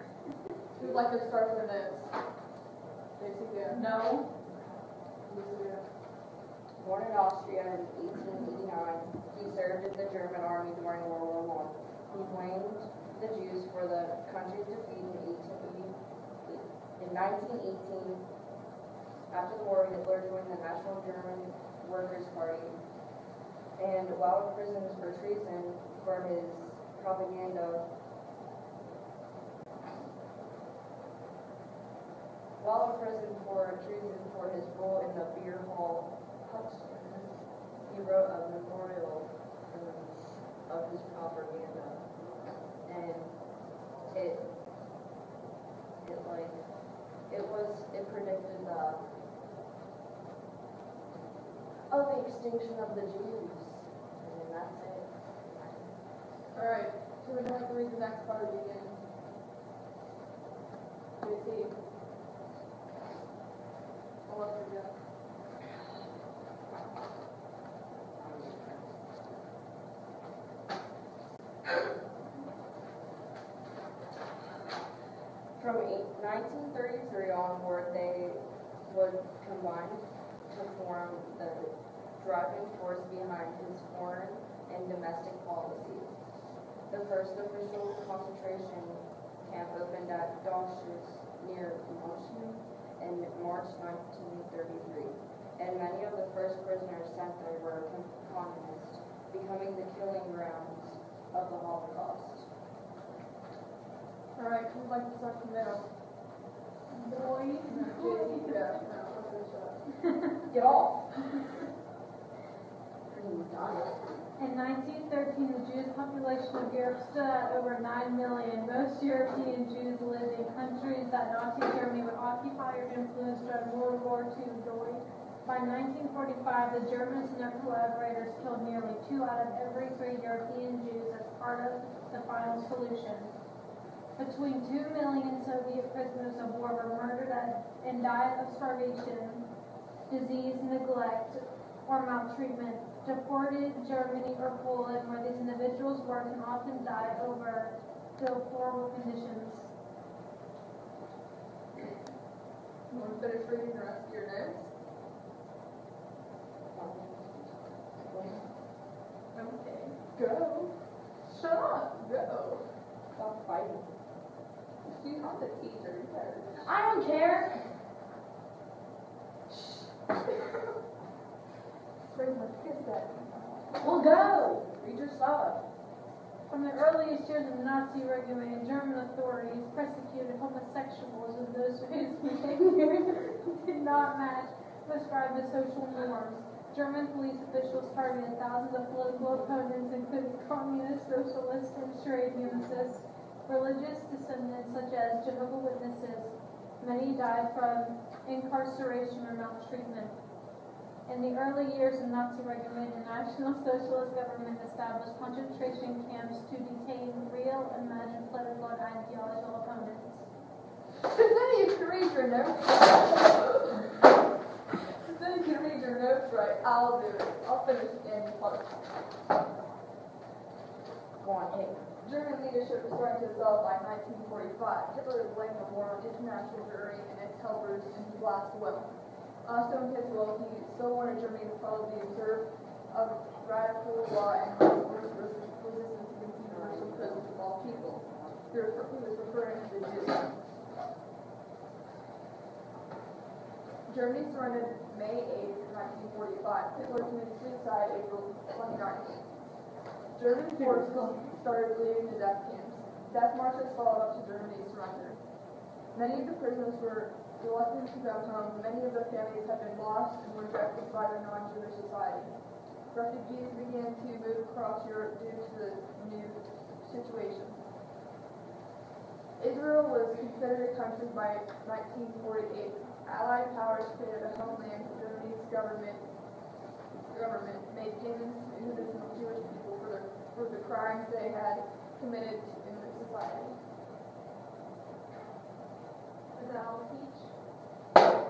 like to start with? Jason, go. No. Born in Austria in 1889, he served in the German army during World War One. He blamed the Jews for the country's defeat in 1880. In 1918, after the war, Hitler joined the National German Workers' Party, and while in prison for treason for his propaganda, while in prison for treason for his role in the beer hall he wrote a memorial of his propaganda, uh, and it, it like, it was, it predicted the, of the extinction of the Jews, and that's it. All right, so we don't have to read the next part again. JC. Melissa, go. From eight- 1933 onward, they would combine to form the driving force behind his foreign and domestic policy. The first official concentration camp opened at Dachau near München in March 1933, and many of the first prisoners sent there were communists, becoming the killing grounds of the Holocaust. All right, who'd like to start from there? Get off! In 1913, the Jewish population of Europe stood at over 9 million. Most European Jews lived in countries that Nazi Germany would occupy or influence during World War II. By 1945, the Germans and their collaborators killed nearly two out of every three European Jews as part of the final solution. Between 2 million Soviet prisoners of war were murdered and died of starvation, disease, neglect, or maltreatment, deported Germany or Poland, where these individuals worked and often died over deplorable conditions. You want to finish reading the rest of your notes? Okay, go. Shut up, go. Stop fighting. You have the teacher, you better. I don't care. Where's my kiss at? Well, go. Read your stuff. From the earliest years of the Nazi regime, German authorities persecuted homosexuals and those whose behavior did not match prescribed social norms. German police officials targeted thousands of political opponents, including communist, socialist, and trade unionists, religious descendants such as Jehovah Witnesses. Many died from incarceration or maltreatment. In the early years of Nazi regime, the National Socialist government established concentration camps to detain real and imagined political and ideological opponents. Then you can read your notes. Then you can read your notes right, I'll do it. I'll finish in part. Go on, hey. German leadership was starting to dissolve by 1945. Hitler blamed the war on international Jewry and its helpers in his last will. Also in his will, he still wanted Germany to follow the observe of radical law and resistance against universal privilege of all people. He was referring to the Jews. Germany surrendered May 8, 1945. Hitler committed suicide April 29th. German forces started leaving the death camps. Death marches followed up to Germany's surrender. Many of the prisoners were reluctant to go home. Many of their families had been lost and were rejected by their non-Jewish society. Refugees began to move across Europe due to the new situation. Israel was considered a country by 1948. Allied powers created a homeland for Germany's government. Government made to individual Jewish people for the, for the crimes they had committed in the society. Is that all teach?